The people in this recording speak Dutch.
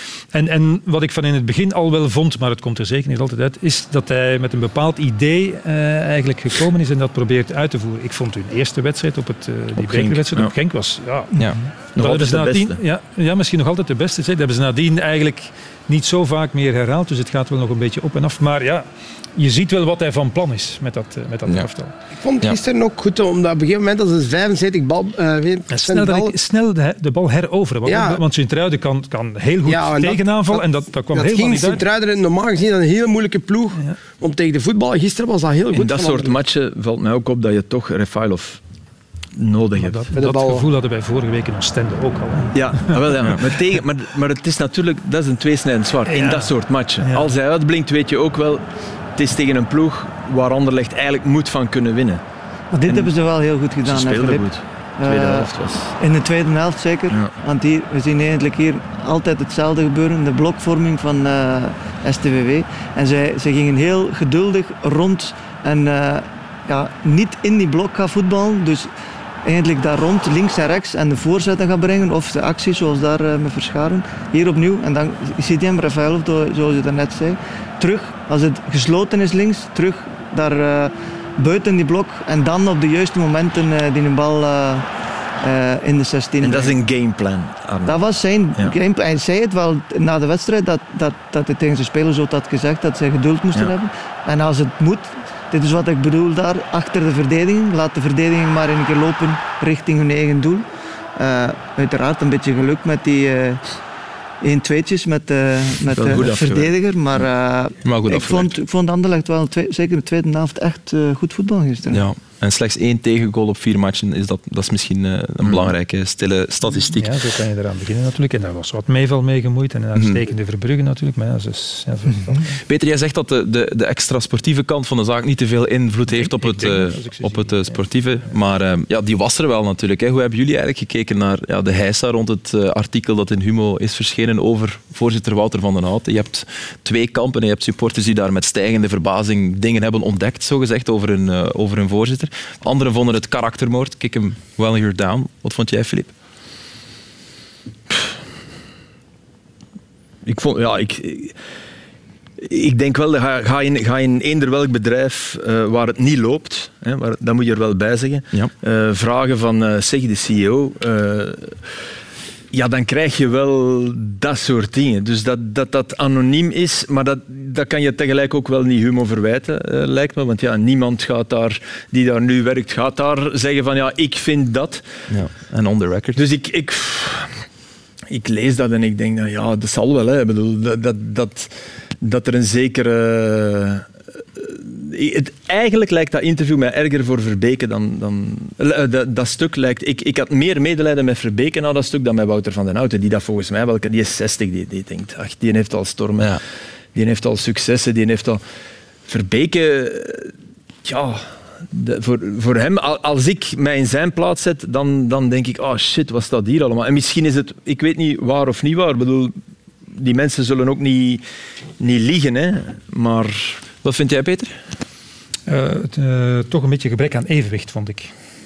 En, en wat ik van in het begin al wel vond, maar het komt er zeker niet altijd uit, is dat hij met een bepaald idee uh, eigenlijk gekomen is en dat probeert uit te voeren. Ik vond hun eerste wedstrijd op het, uh, die bekerwedstrijd ja. op Genk was... Ja, ja. Nog altijd de nadien, beste. Ja, ja, misschien nog altijd de beste. Dat hebben ze nadien eigenlijk niet zo vaak meer herhaald. Dus het gaat wel nog een beetje op en af. Maar ja, je ziet wel wat hij van plan is met dat, met dat ja. elftal. Ik vond het gisteren ook goed, omdat op een gegeven moment als het 75 bal... Uh, snel, bal... snel de, de, bal heroveren. Want, ja. want Sint-Truiden kan, kan heel goed ja, tegenaanvallen. En dat, dat kwam dat ging Sint-Truiden normaal gezien een hele moeilijke ploeg om tegen de voetbal. Gisteren was dat heel goed. In dat soort matchen valt mij ook op dat je toch Refailov nodig hebt. Dat, dat gevoel hadden wij vorige week in Oostende ook al. Ja, wel, ja. Maar, tegen, maar, maar het is natuurlijk dat is een tweesnijdend zwart in dat soort matchen. Als hij uitblinkt, weet je ook wel, het is tegen een ploeg waar Anderlecht eigenlijk moet van kunnen winnen. Maar dit en hebben ze wel heel goed gedaan. Ze speelden goed. De tweede uh, helft was. In de tweede helft zeker. Ja. Want hier, we zien eigenlijk hier altijd hetzelfde gebeuren. De blokvorming van uh, eh, STVW. En zij, zij gingen heel geduldig rond en uh, ja, niet in die blok gaan voetballen. Dus eigenlijk daar rond, links en rechts, en de voorzetten gaan brengen. Of de actie, zoals daar uh, met Verscharen. Hier opnieuw. En dan ziet hij hem, Rafael, zoals je daarnet zei. Terug, als het gesloten is links, terug daar uh, buiten die blok. En dan op de juiste momenten uh, die een bal in de 16. En dat is een gameplan. Dat was zijn ja. gameplan. Hij zei het wel na de wedstrijd dat, dat, dat hij tegen zijn spelers ook had gezegd dat ze geduld moesten ja. hebben. En als het moet, dit is wat ik bedoel daar, achter de verdediging. Laat de verdediging maar een keer lopen richting hun eigen doel. Uh, uiteraard een beetje geluk met die uh, 1 2tjes met, uh, met de verdediger. Maar, maar ik, vond, ik vond Anderlecht wel, twee, zeker de tweede helft, echt goed voetbal gisteren. Ja. En slechts één tegengoal op vier matchen, is dat, dat is misschien uh, een mm. belangrijke stille statistiek. Ja, zo kan je eraan beginnen natuurlijk. En daar was wat meeval mee gemoeid en een uitstekende mm. Verbrugge natuurlijk. Maar ja, dus, ja, zo Peter, jij zegt dat de, de, de, extra sportieve kant van de zaak niet te veel invloed heeft op het, uh, op het uh, sportieve. Maar uh, ja, die was er wel natuurlijk. Hè. Hoe hebben jullie eigenlijk gekeken naar ja, de heisa rond het artikel dat in Humo is verschenen over voorzitter Wouter van den Houten? Je hebt twee kampen en je hebt supporters die daar met stijgende verbazing dingen hebben ontdekt, zogezegd, over hun, over hun voorzitter. Anderen vonden het karaktermoord. Kick hem well you're down. Wat vond jij, Filip? Ik vond, ja, ik, ik denk wel, ga, ga, in, ga in eender welk bedrijf uh, waar het niet loopt, hè, waar, dat moet je er wel bij zeggen, ja. uh, vragen van, uh, zeg de CEO, ja, dan krijg je wel dat soort dingen. Dus dat dat, dat anoniem is, maar dat, dat kan je tegelijk ook wel niet Humo verwijten, lijkt me. Want ja, niemand gaat daar, die daar nu werkt, gaat daar zeggen van ja, ik vind dat. Ja, en on the record. Dus ik... ik ik lees dat en ik denk, nou ja, dat zal wel. Hè. Ik bedoel, dat, dat, dat, dat er een zekere... Het, eigenlijk lijkt dat interview mij erger voor Verbeke dan... dan uh, dat, dat, stuk lijkt... Ik, ik had meer medelijden met Verbeke na dat stuk dan met Wouter van den Houten. Die dat volgens mij, welke, die is 60, die, die denkt, ach, die heeft al stormen. Ja. Die heeft al successen, die heeft al... Verbeke... Ja, de, voor, voor hem, als ik mij in zijn plaats zet, dan, dan denk ik, oh shit, wat staat hier allemaal? En misschien is het, ik weet niet waar of niet waar. Ik bedoel, die mensen zullen ook niet, niet liegen, hè. maar... Wat vind jij, Peter? Uh, uh, toch een beetje gebrek aan evenwicht, vond ik.